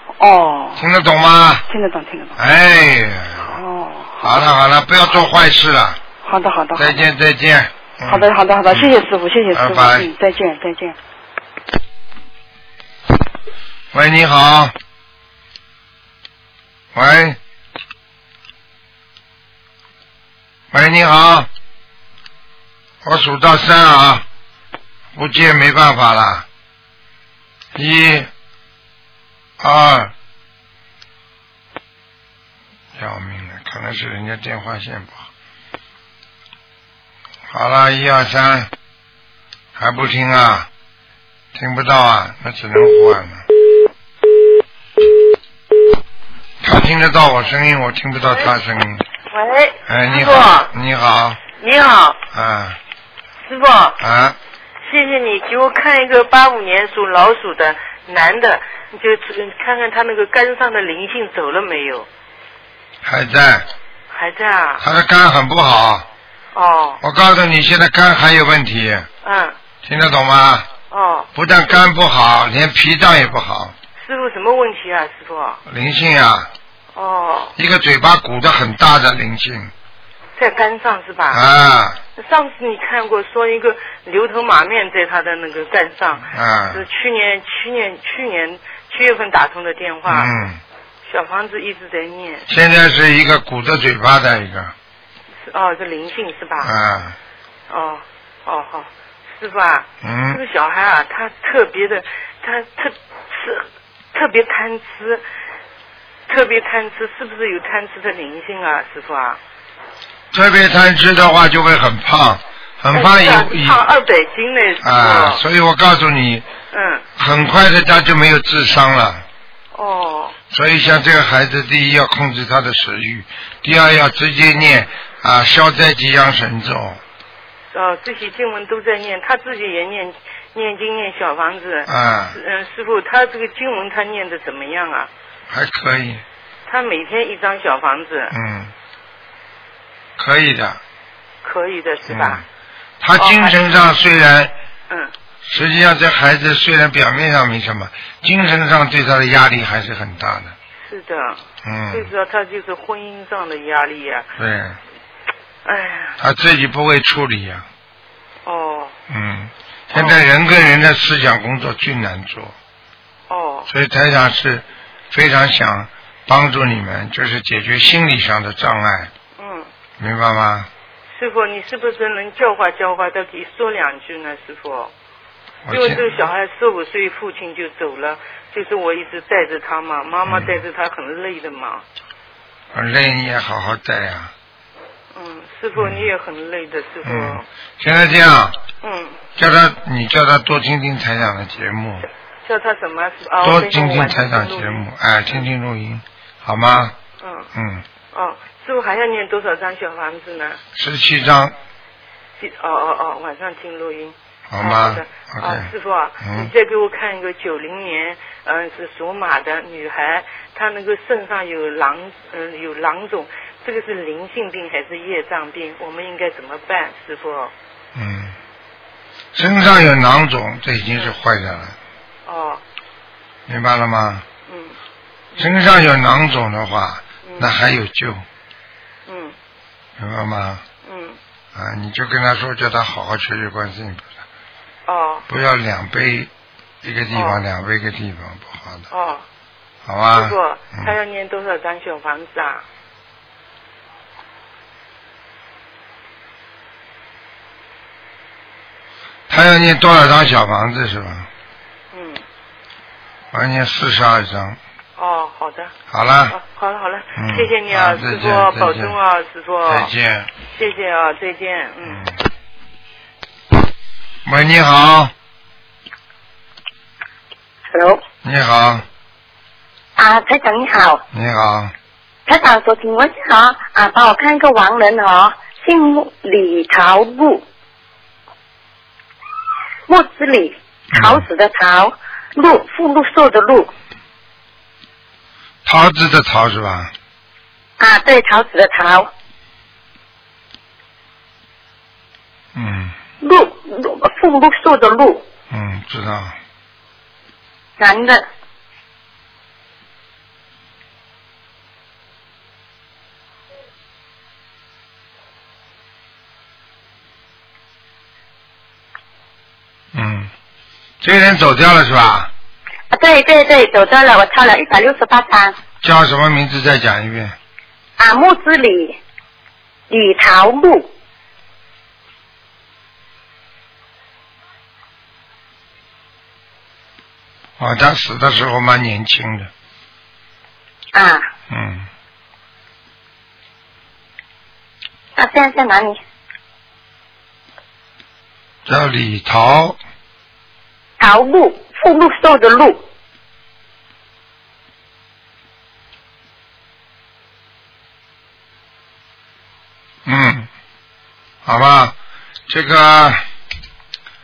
哦，听得懂吗？听得懂听得懂。哎呀，哦，好了好了，不要做坏事了，好的好的。好再的见再见。嗯好的，好的，好的，谢谢师傅，谢谢师拜傅，拜嗯，再见，再见。喂，你好。喂。喂，你好。我数到三啊，不接没办法了。一、二，要命了，可能是人家电话线不好。好了，一二三，还不听啊？听不到啊，那只能换了。他听得到我声音，我听不到他声音。喂，哎，你师好，傅，你好，你好，啊师傅，啊，谢谢你给我看一个八五年属老鼠的男的，你就看看他那个肝上的灵性走了没有，还在，还在啊？他的肝很不好。哦，我告诉你，现在肝还有问题，嗯，听得懂吗？哦，不但肝不好，连脾脏也不好，师傅什么问题啊，师傅？灵性啊，哦，一个嘴巴鼓得很大的灵性在肝上是吧？啊上次你看过说一个牛头马面在他的那个肝上，啊，是去年去年去年七月份打通的电话，嗯，小房子一直在念，现在是一个鼓着嘴巴的一个是哦，是灵性是吧？啊，哦，哦好，师傅啊，这嗯个小孩啊，他特别的，他特吃，特别贪吃，特别贪吃，是不是有贪吃的灵性啊，师傅啊？特别贪吃的话就会很胖，很胖哎是啊以以胖二百斤呢，师傅。啊，所以我告诉你，嗯，很快的他就没有智商了。哦，所以像这个孩子，第一要控制他的食欲，第二要直接念啊消灾吉祥神咒哦，这些经文都在念，他自己也念念经念小房子。啊，嗯，师傅，他这个经文他念的怎么样啊？还可以，他每天一张小房子，嗯，可以的，可以的是嗯吧？。他精神上虽然，嗯，实际上这孩子虽然表面上没什么，精神上对他的压力还是很大的，是的。最嗯，主要他就是婚姻上的压力呀、对，哎呀，他自己不会处理呀、哦嗯，现在人跟人的思想工作最难做，哦所以台长是非常想帮助你们，就是解决心理上的障碍，嗯，明白吗？师傅，你是不是能教化教化他，给说两句呢，师傅？我因为现这个小孩四五岁，父亲就走了，就是我一直带着他嘛，妈妈嗯带着他很累的嘛。我累你也好好带啊呀、嗯，师傅你也很累的，师傅。嗯，现在这样，嗯，叫他你叫他多听听台长的节目，叫他什么？师傅啊，多我听听台长上节目，。哎，听听录音，好吗？嗯，嗯，哦，师傅还要念多少张小房子呢？十七章，记哦哦哦，晚上听录音。好吗好的啊， ？OK，师傅啊，嗯你再给我看一个九零年，嗯、是属马的女孩，她那个肾上有囊，嗯、有囊肿，这个是灵性病还是业障病？我们应该怎么办，师傅？嗯，身上有囊肿，这已经是坏的了，哦，明白了吗？嗯身上有囊肿的话，那还有救，嗯明白吗？嗯，啊，你就跟他说，叫他好好学学观世音菩萨，哦不要两杯一个地方，哦两杯一个地方，不好的，哦，好吧师？傅，她嗯，要念多少张小房子啊？他要念多少张小房子是吧？嗯，完全四十二张，哦，好的，好了，哦好了好了啊嗯，谢谢你啊，好再师傅见再见，保重啊，师傅，再见。谢谢啊，再见，嗯。嗯。喂，你好， Hello，你好，啊，台长你好，你好，台长所请问一下啊啊，帮我看一个亡人哦，姓李桃木，木子李，嗯桃子的桃，鹿福禄寿的鹿桃子的桃是吧？啊，对，桃子的桃，嗯鹿鹿福禄寿的鹿，嗯，知道。男的，嗯，这个人走掉了是吧？啊，对对对，走掉了，我抄了一百六十八张叫什么名字？再讲一遍。啊，木子李，李桃木，哦，他死的时候蛮年轻的，啊，嗯，那啊现在在哪里？叫李桃，桃木，福禄寿的禄。嗯，好吧，这个